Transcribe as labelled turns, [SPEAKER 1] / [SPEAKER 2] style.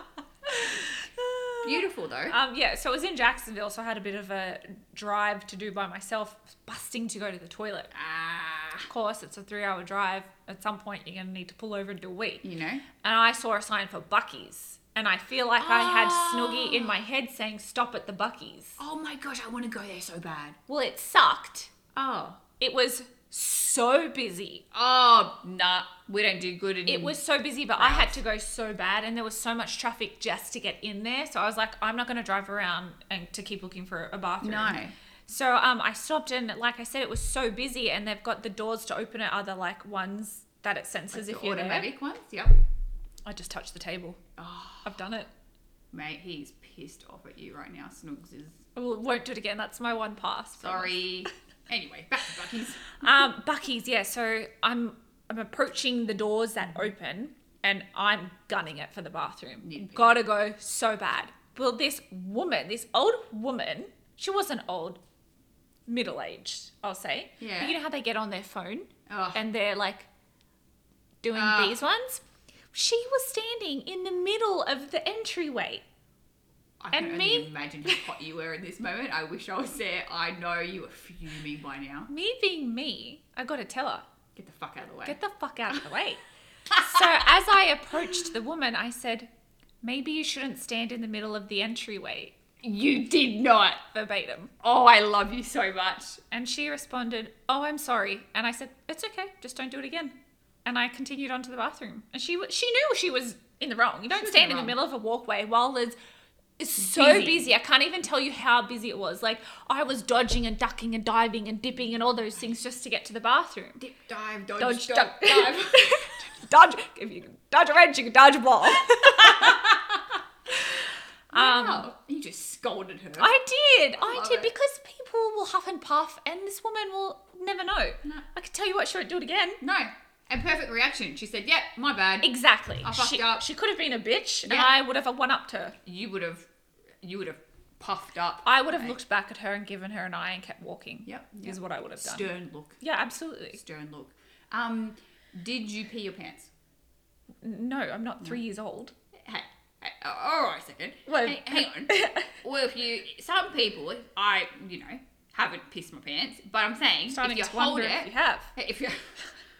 [SPEAKER 1] Beautiful though.
[SPEAKER 2] Um, yeah, so I was in Jacksonville, so I had a bit of a drive to do by myself, busting to go to the toilet.
[SPEAKER 1] Ah.
[SPEAKER 2] Of course, it's a three hour drive. At some point, you're going to need to pull over and do a wee.
[SPEAKER 1] You know.
[SPEAKER 2] And I saw a sign for Bucky's, and I feel like I had Snoogie in
[SPEAKER 1] Ah.
[SPEAKER 2] my head saying, Stop at the Bucky's.
[SPEAKER 1] Oh my gosh, I want to go there so bad.
[SPEAKER 2] Well, it sucked.
[SPEAKER 1] Oh.
[SPEAKER 2] It was so busy.
[SPEAKER 1] Oh nah. We don't do good in.
[SPEAKER 2] It was so busy, but I had to go so bad, and there was so much traffic just to get in there. So I was like, I'm not going to drive around and to keep looking for a bathroom.
[SPEAKER 1] No.
[SPEAKER 2] So um, I stopped, and like I said, it was so busy, and they've got the doors to open it are the like ones that it senses if
[SPEAKER 1] the
[SPEAKER 2] you're
[SPEAKER 1] automatic Ah.
[SPEAKER 2] There.
[SPEAKER 1] ones. Yep.
[SPEAKER 2] I just touched the table. I've done it.
[SPEAKER 1] Mate, he's pissed off at you right now. Snoogs is
[SPEAKER 2] I will- won't do it again. That's my one pass.
[SPEAKER 1] sorry. anyway, back to Bucky's.
[SPEAKER 2] um, Bucky's, yeah. So I'm I'm approaching the doors that open, and I'm gunning it for the bathroom.
[SPEAKER 1] Nitpick.
[SPEAKER 2] Gotta go so bad. Well, this woman, this old woman, she wasn't old, middle aged, I'll say.
[SPEAKER 1] Yeah. Oh.
[SPEAKER 2] But you know how they get on their phone
[SPEAKER 1] Ugh.
[SPEAKER 2] and they're like doing
[SPEAKER 1] Ugh.
[SPEAKER 2] these ones. She was standing in the middle of the entryway.
[SPEAKER 1] I can
[SPEAKER 2] And
[SPEAKER 1] only
[SPEAKER 2] me?
[SPEAKER 1] imagine how hot you were in this moment. I wish I was there. I know you were fuming by now.
[SPEAKER 2] Me being me, I gotta tell her,
[SPEAKER 1] Get the fuck out of the way.
[SPEAKER 2] get the fuck out of the way. so as I approached the woman, I said, maybe you shouldn't stand in the middle of the entryway.
[SPEAKER 1] You did not.
[SPEAKER 2] verbatim.
[SPEAKER 1] Oh, I love you so much.
[SPEAKER 2] And she responded, "Oh, I'm sorry." And I said, "It's okay. Just don't do it again." And I continued on to the bathroom. And she wa- she knew she was in the wrong. You don't
[SPEAKER 1] was in
[SPEAKER 2] stand
[SPEAKER 1] the
[SPEAKER 2] in the
[SPEAKER 1] wrong.
[SPEAKER 2] middle of a walkway while there's it's so busy.
[SPEAKER 1] Busy.
[SPEAKER 2] I can't even tell you how busy it was. Like I was dodging and ducking and diving and dipping and all those things just to get to the bathroom.
[SPEAKER 1] Dip, dive, dodge,
[SPEAKER 2] Dodge,
[SPEAKER 1] dodge,
[SPEAKER 2] duck,
[SPEAKER 1] dive.
[SPEAKER 2] dodge. If you can dodge a wrench, you can dodge a ball.
[SPEAKER 1] wow. Oh, You just scolded her.
[SPEAKER 2] Um, I did. I,
[SPEAKER 1] love
[SPEAKER 2] did
[SPEAKER 1] it.
[SPEAKER 2] because people will huff and puff, and this woman will never know. I could tell you what she won't do it again.
[SPEAKER 1] no. And perfect reaction. She said, "Yep, my bad."
[SPEAKER 2] Exactly.
[SPEAKER 1] I fucked
[SPEAKER 2] she,
[SPEAKER 1] up.
[SPEAKER 2] she could have been a bitch, and
[SPEAKER 1] Yeah.
[SPEAKER 2] I would have one upped her.
[SPEAKER 1] you would have, you would have puffed up.
[SPEAKER 2] I would have looked back at her and given her an eye and kept walking.
[SPEAKER 1] Yep,
[SPEAKER 2] Is
[SPEAKER 1] yep.
[SPEAKER 2] what I would have done.
[SPEAKER 1] stern look.
[SPEAKER 2] Yeah, absolutely.
[SPEAKER 1] Stern look. Um, did you pee your pants?
[SPEAKER 2] No, I'm not three years old.
[SPEAKER 1] Hey, hey, oh, all right, a second.
[SPEAKER 2] Well-
[SPEAKER 1] Hey, hang on. well, if you, some people, if I, you know, haven't pissed my pants, but I'm saying
[SPEAKER 2] Starting
[SPEAKER 1] if you
[SPEAKER 2] to
[SPEAKER 1] hold
[SPEAKER 2] wonder
[SPEAKER 1] it,
[SPEAKER 2] if you have.
[SPEAKER 1] Hey, if you,